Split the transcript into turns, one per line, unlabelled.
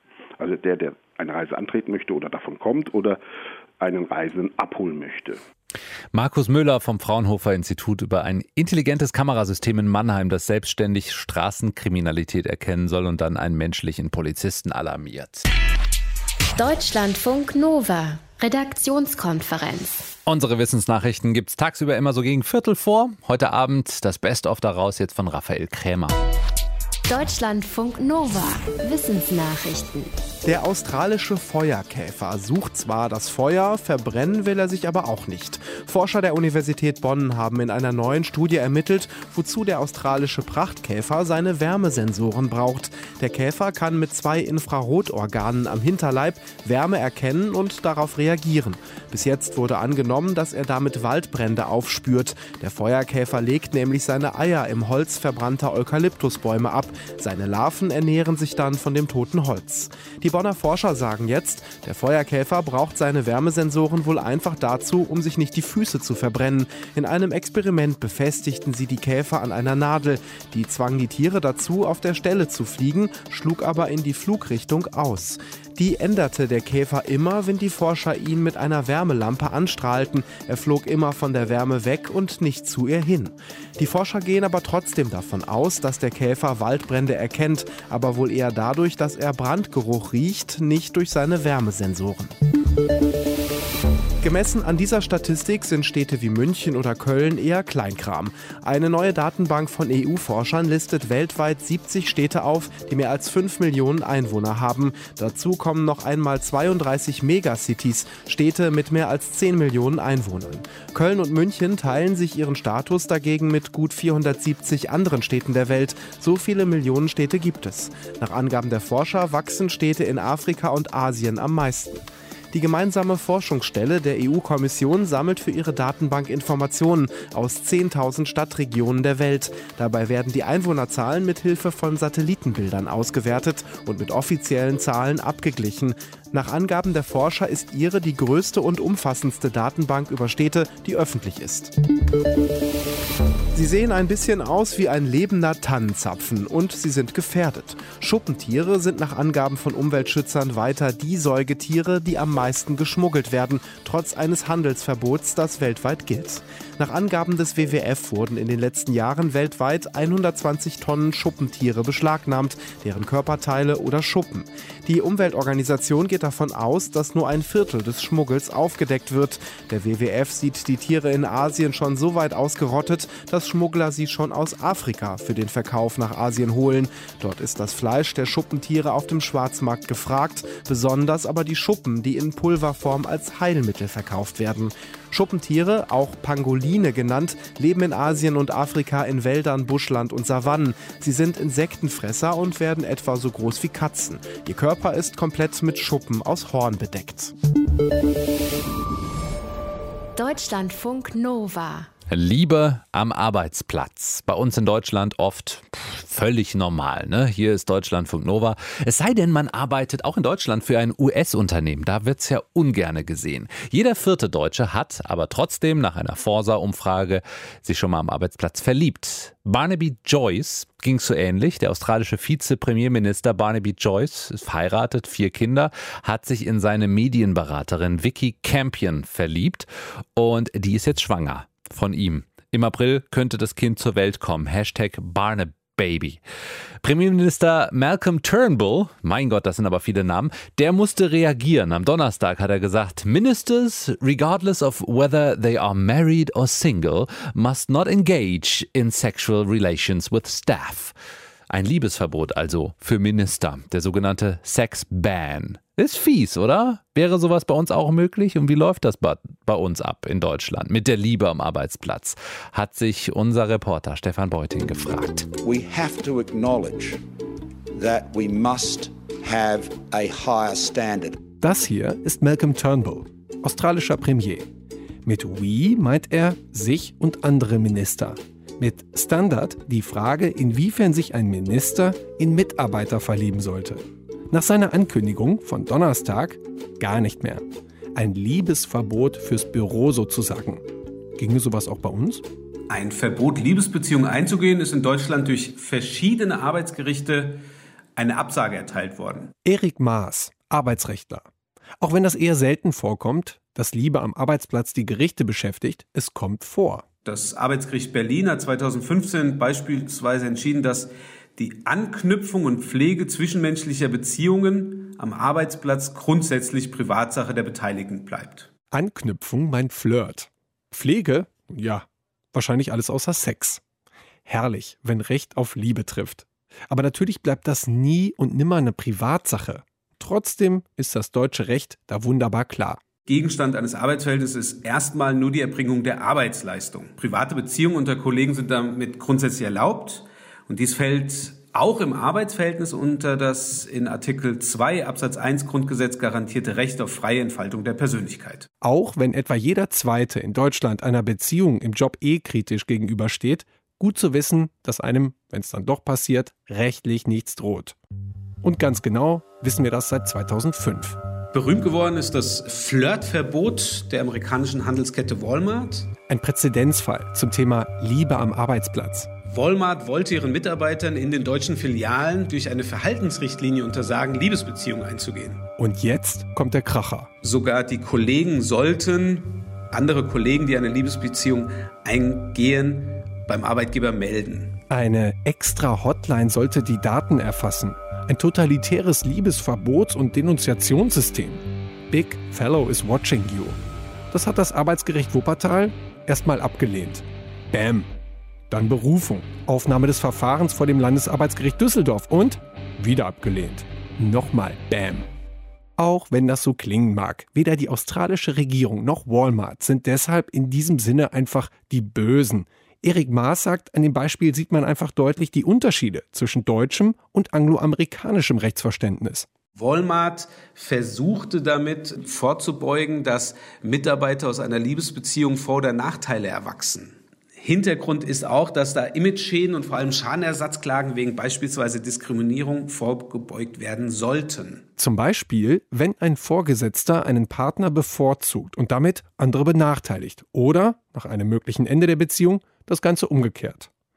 also der, der eine Reise antreten möchte oder davon kommt oder einen Reisenden abholen möchte.
Markus Müller vom Fraunhofer Institut über ein intelligentes Kamerasystem in Mannheim, das selbstständig Straßenkriminalität erkennen soll und dann einen menschlichen Polizisten alarmiert.
Deutschlandfunk Nova Redaktionskonferenz.
Unsere Wissensnachrichten gibt es tagsüber immer so gegen Viertel vor. Heute Abend das Best-of daraus jetzt von Raphael Krämer.
Deutschlandfunk Nova. Wissensnachrichten.
Der australische Feuerkäfer sucht zwar das Feuer, verbrennen will er sich aber auch nicht. Forscher der Universität Bonn haben in einer neuen Studie ermittelt, wozu der australische Prachtkäfer seine Wärmesensoren braucht. Der Käfer kann mit zwei Infrarotorganen am Hinterleib Wärme erkennen und darauf reagieren. Bis jetzt wurde angenommen, dass er damit Waldbrände aufspürt. Der Feuerkäfer legt nämlich seine Eier im Holz verbrannter Eukalyptusbäume ab. Seine Larven ernähren sich dann von dem toten Holz. Die Bonner Forscher sagen jetzt, der Feuerkäfer braucht seine Wärmesensoren wohl einfach dazu, um sich nicht die Füße zu verbrennen. In einem Experiment befestigten sie die Käfer an einer Nadel. Die zwang die Tiere dazu, auf der Stelle zu fliegen, schlug aber in die Flugrichtung aus. Die änderte der Käfer immer, wenn die Forscher ihn mit einer Wärmelampe anstrahlten. Er flog immer von der Wärme weg und nicht zu ihr hin. Die Forscher gehen aber trotzdem davon aus, dass der Käfer Waldbrände erkennt, aber wohl eher dadurch, dass er Brandgeruch riecht, nicht durch seine Wärmesensoren. Gemessen an dieser Statistik sind Städte wie München oder Köln eher Kleinkram. Eine neue Datenbank von EU-Forschern listet weltweit 70 Städte auf, die mehr als 5 Millionen Einwohner haben. Dazu kommen noch einmal 32 Megacities, Städte mit mehr als 10 Millionen Einwohnern. Köln und München teilen sich ihren Status dagegen mit gut 470 anderen Städten der Welt. So viele Millionen Städte gibt es. Nach Angaben der Forscher wachsen Städte in Afrika und Asien am meisten. Die gemeinsame Forschungsstelle der EU-Kommission sammelt für ihre Datenbank Informationen aus 10.000 Stadtregionen der Welt. Dabei werden die Einwohnerzahlen mit Hilfe von Satellitenbildern ausgewertet und mit offiziellen Zahlen abgeglichen. Nach Angaben der Forscher ist ihre die größte und umfassendste Datenbank über Städte, die öffentlich ist. Sie sehen ein bisschen aus wie ein lebender Tannenzapfen und sie sind gefährdet. Schuppentiere sind nach Angaben von Umweltschützern weiter die Säugetiere, die am meisten geschmuggelt werden, trotz eines Handelsverbots, das weltweit gilt. Nach Angaben des WWF wurden in den letzten Jahren weltweit 120 Tonnen Schuppentiere beschlagnahmt, deren Körperteile oder Schuppen. Die Umweltorganisation geht davon aus, dass nur ein Viertel des Schmuggels aufgedeckt wird. Der WWF sieht die Tiere in Asien schon so weit ausgerottet, dass Schmuggler sie schon aus Afrika für den Verkauf nach Asien holen. Dort ist das Fleisch der Schuppentiere auf dem Schwarzmarkt gefragt, besonders aber die Schuppen, die in Pulverform als Heilmittel verkauft werden. Schuppentiere, auch Pangoline genannt, leben in Asien und Afrika in Wäldern, Buschland und Savannen. Sie sind Insektenfresser und werden etwa so groß wie Katzen. Ihr Körper ist komplett mit Schuppen aus Horn bedeckt.
Deutschlandfunk Nova
Liebe am Arbeitsplatz. Bei uns in Deutschland oft völlig normal. Ne? Hier ist Deutschlandfunk Nova. Es sei denn, man arbeitet auch in Deutschland für ein US-Unternehmen. Da wird es ja ungerne gesehen. Jeder vierte Deutsche hat aber trotzdem nach einer Forsa-Umfrage sich schon mal am Arbeitsplatz verliebt. Barnaby Joyce ging so ähnlich. Der australische Vize-Premierminister Barnaby Joyce ist verheiratet, vier Kinder, hat sich in seine Medienberaterin Vicky Campion verliebt und die ist jetzt schwanger von ihm. Im April könnte das Kind zur Welt kommen. Hashtag Barnababy. Premierminister Malcolm Turnbull, mein Gott, das sind aber viele Namen, der musste reagieren. Am Donnerstag hat er gesagt, Ministers, regardless of whether they are married or single, must not engage in sexual relations with staff. Ein Liebesverbot also für Minister, der sogenannte Sex Ban. Ist fies, oder? Wäre sowas bei uns auch möglich? Und wie läuft das bei uns ab in Deutschland mit der Liebe am Arbeitsplatz? Hat sich unser Reporter Stefan Beuting gefragt.
We have to acknowledge that we must have a higher standard.
Das hier ist Malcolm Turnbull, australischer Premier. Mit we meint er sich und andere Minister. Mit Standard die Frage, inwiefern sich ein Minister in Mitarbeiter verlieben sollte. Nach seiner Ankündigung von Donnerstag gar nicht mehr. Ein Liebesverbot fürs Büro sozusagen. Ginge sowas auch bei uns?
Ein Verbot, Liebesbeziehungen einzugehen, ist in Deutschland durch verschiedene Arbeitsgerichte eine Absage erteilt worden.
Erik Maas, Arbeitsrechtler. Auch wenn das eher selten vorkommt, dass Liebe am Arbeitsplatz die Gerichte beschäftigt, es kommt vor.
Das Arbeitsgericht Berlin hat 2015 beispielsweise entschieden, dass die Anknüpfung und Pflege zwischenmenschlicher Beziehungen am Arbeitsplatz grundsätzlich Privatsache der Beteiligten bleibt.
Anknüpfung meint Flirt. Pflege? Ja, wahrscheinlich alles außer Sex. Herrlich, wenn Recht auf Liebe trifft. Aber natürlich bleibt das nie und nimmer eine Privatsache. Trotzdem ist das deutsche Recht da wunderbar klar.
Gegenstand eines Arbeitsverhältnisses ist erstmal nur die Erbringung der Arbeitsleistung. Private Beziehungen unter Kollegen sind damit grundsätzlich erlaubt und dies fällt auch im Arbeitsverhältnis unter das in Artikel 2 Absatz 1 Grundgesetz garantierte Recht auf freie Entfaltung der Persönlichkeit.
Auch wenn etwa jeder Zweite in Deutschland einer Beziehung im Job eh kritisch gegenübersteht, gut zu wissen, dass einem, wenn es dann doch passiert, rechtlich nichts droht. Und ganz genau wissen wir das seit 2005.
Berühmt geworden ist das Flirtverbot der amerikanischen Handelskette Walmart.
Ein Präzedenzfall zum Thema Liebe am Arbeitsplatz.
Walmart wollte ihren Mitarbeitern in den deutschen Filialen durch eine Verhaltensrichtlinie untersagen, Liebesbeziehungen einzugehen.
Und jetzt kommt der Kracher.
Sogar die Kollegen sollten andere Kollegen, die eine Liebesbeziehung eingehen, beim Arbeitgeber melden.
Eine extra Hotline sollte die Daten erfassen. Ein totalitäres Liebesverbots- und Denunziationssystem. Big Fellow is watching you. Das hat das Arbeitsgericht Wuppertal erstmal abgelehnt. Bam. Dann Berufung. Aufnahme des Verfahrens vor dem Landesarbeitsgericht Düsseldorf und wieder abgelehnt. Nochmal Bam. Auch wenn das so klingen mag, weder die australische Regierung noch Walmart sind deshalb in diesem Sinne einfach die Bösen. Erik Maas sagt, an dem Beispiel sieht man einfach deutlich die Unterschiede zwischen deutschem und angloamerikanischem Rechtsverständnis.
Walmart versuchte damit vorzubeugen, dass Mitarbeiter aus einer Liebesbeziehung Vor- oder Nachteile erwachsen. Hintergrund ist auch, dass da Imageschäden und vor allem Schadenersatzklagen wegen beispielsweise Diskriminierung vorgebeugt werden sollten.
Zum Beispiel, wenn ein Vorgesetzter einen Partner bevorzugt und damit andere benachteiligt oder nach einem möglichen Ende der Beziehung das Ganze umgekehrt.